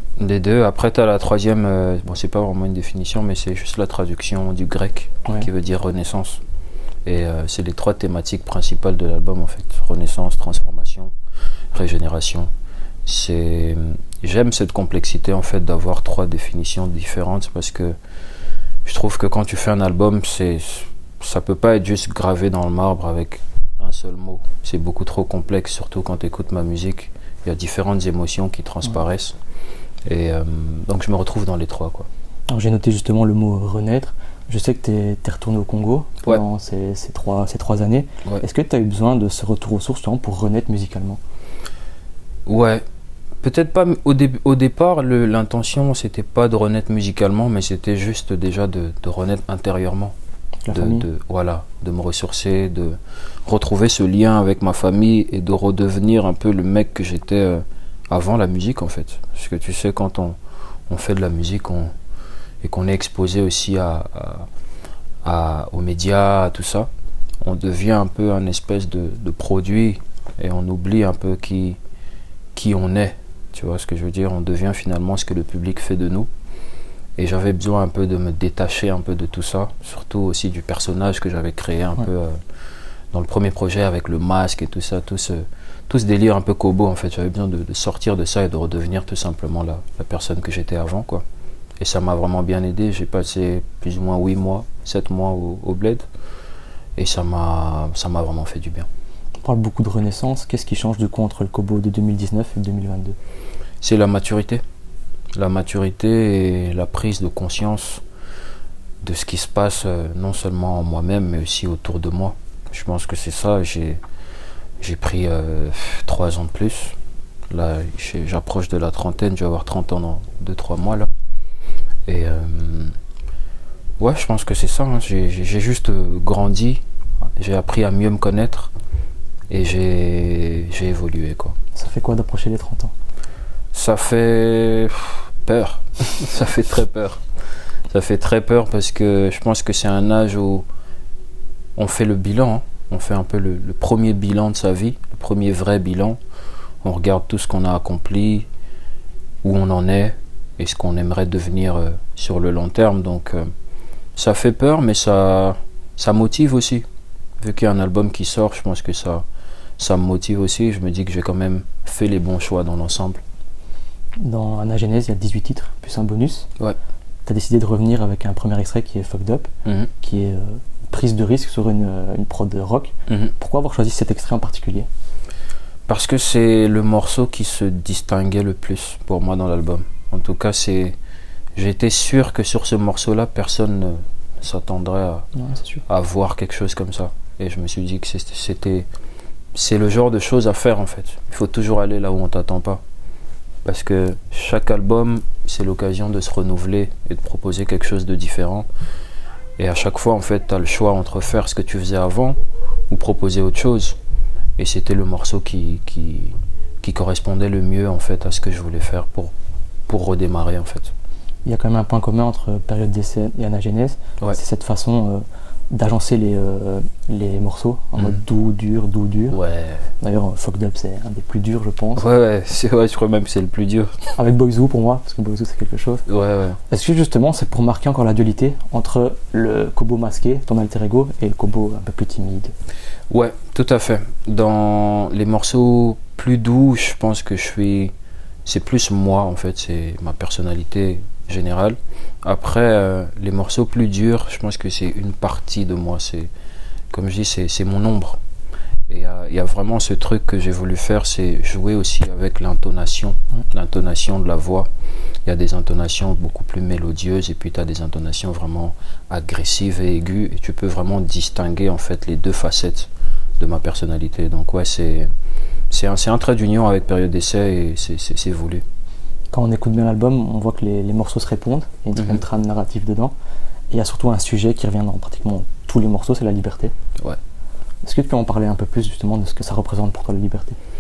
Les deux. Après, tu as la troisième, euh, bon, c'est pas vraiment une définition, mais c'est juste la traduction du grec, Ouais. qui veut dire renaissance. Et euh, c'est les trois thématiques principales de l'album, en fait. Renaissance, transformation, régénération. C'est... J'aime cette complexité, en fait, d'avoir trois définitions différentes, parce que je trouve que quand tu fais un album, c'est... ça peut pas être juste gravé dans le marbre avec un seul mot. C'est beaucoup trop complexe, surtout quand tu écoutes ma musique. Il y a différentes émotions qui transparaissent. Et euh, donc je me retrouve dans les trois. Quoi. Alors, J'ai noté justement le mot renaître. Je sais que tu es, retourné au Congo Ouais. pendant ces, ces trois, ces trois années. Ouais. Est-ce que tu as eu besoin de ce retour aux sources pour renaître musicalement? Ouais, peut-être pas au, dé- au départ, l'intention c'était pas de renaître musicalement, mais c'était juste déjà de, de renaître intérieurement. De, voilà, de me ressourcer, de retrouver ce lien avec ma famille et de redevenir un peu le mec que j'étais euh, avant la musique en fait. Parce que tu sais, quand on, on fait de la musique on, et qu'on est exposé aussi à, à- à- aux médias, à tout ça, on devient un peu un espèce de, de produit et on oublie un peu qui, qui on est. Tu vois ce que je veux dire? On devient finalement ce que le public fait de nous. Et j'avais besoin un peu de me détacher un peu de tout ça, surtout aussi du personnage que j'avais créé un Ouais. peu euh, dans le premier projet avec le masque et tout ça, tout ce, tout ce délire un peu kobo en fait. J'avais besoin de, de sortir de ça et de redevenir tout simplement la, la personne que j'étais avant quoi. Et ça m'a vraiment bien aidé. J'ai passé plus ou moins 8 mois, 7 mois au, au bled. Et ça m'a ça m'a vraiment fait du bien. On parle beaucoup de renaissance. Qu'est-ce qui change du coup entre le Kobo de 2019 et 2022 C'est la maturité. La maturité et la prise de conscience de ce qui se passe euh, non seulement en moi-même mais aussi autour de moi. Je pense que c'est ça. J'ai j'ai pris euh, trois ans de plus. Là, j'approche de la trentaine. Je vais avoir 30 ans dans 2-3 mois là. Et euh, ouais, je pense que c'est ça. hein. J'ai juste grandi j'ai appris à mieux me connaître et j'ai j'ai évolué quoi. Ça fait quoi d'approcher les 30 ans? Ça fait ça fait très peur. Ça fait très peur parce que je pense que c'est un âge où on fait le bilan. hein. On fait un peu le, le premier bilan de sa vie, le premier vrai bilan. On regarde tout ce qu'on a accompli, où on en est et ce qu'on aimerait devenir euh, sur le long terme. Donc euh, ça fait peur, mais ça, ça motive aussi. Vu qu'il y a un album qui sort, je pense que ça, ça me motive aussi. Je me dis que j'ai quand même fait les bons choix dans l'ensemble. Dans Anagenèse, il y a 18 titres, plus un bonus. Ouais. Tu as décidé de revenir avec un premier extrait qui est Fucked Up, Mhm, qui est euh, prise de risque sur une, euh, une prod rock. mhm. Pourquoi avoir choisi cet extrait en particulier? Parce que c'est le morceau qui se distinguait le plus pour moi dans l'album. En tout cas, c'est. J'étais sûr que sur ce morceau-là, personne ne s'attendrait à, Ouais, voir quelque chose comme ça. Et je me suis dit que c'était- c'était. C'est le genre de choses à faire en fait. Il faut toujours aller là où on t'attend pas. Parce que chaque album, c'est l'occasion de se renouveler et de proposer quelque chose de différent. Et à chaque fois, en fait, tu as le choix entre faire ce que tu faisais avant ou proposer autre chose. Et c'était le morceau qui, qui, qui correspondait le mieux en fait à ce que je voulais faire pour, pour redémarrer en fait. Il y a quand même un point commun entre période d'essai et Anagenèse. Ouais. C'est cette façon euh, d'agencer les, euh, les morceaux en mode doux, dur, doux, dur. Ouais. D'ailleurs, euh, Fucked Up, c'est un des plus durs, je pense. Ouais, ouais, ouais, je crois même que c'est le plus dur. Avec Boyzoo pour moi, parce que Boyzoo c'est quelque chose. Ouais, ouais. Est-ce que justement c'est pour marquer encore la dualité entre le Kobo masqué, ton alter ego, et le Kobo un peu plus timide Ouais, tout à fait. Dans les morceaux plus doux, je pense que je suis. C'est plus moi en fait, c'est ma personnalité générale. Après, euh, les morceaux plus durs, je pense que c'est une partie de moi. C'est, comme je dis, c'est, mon ombre. Et euh, il y a vraiment ce truc que j'ai voulu faire, c'est jouer aussi avec l'intonation, l'intonation de la voix. Il y a des intonations beaucoup plus mélodieuses et puis tu as des intonations vraiment agressives et aiguës et tu peux vraiment distinguer en fait les deux facettes de ma personnalité. Donc ouais, c'est un, un trait d'union avec période d'essai et c'est voulu. Quand on écoute bien l'album, on voit que les, les morceaux se répondent, il y a une Mhm. trame narrative dedans. Et il y a surtout un sujet qui revient dans pratiquement tous les morceaux, c'est la liberté. Ouais. Est-ce que tu peux en parler un peu plus justement de ce que ça représente pour toi la liberté?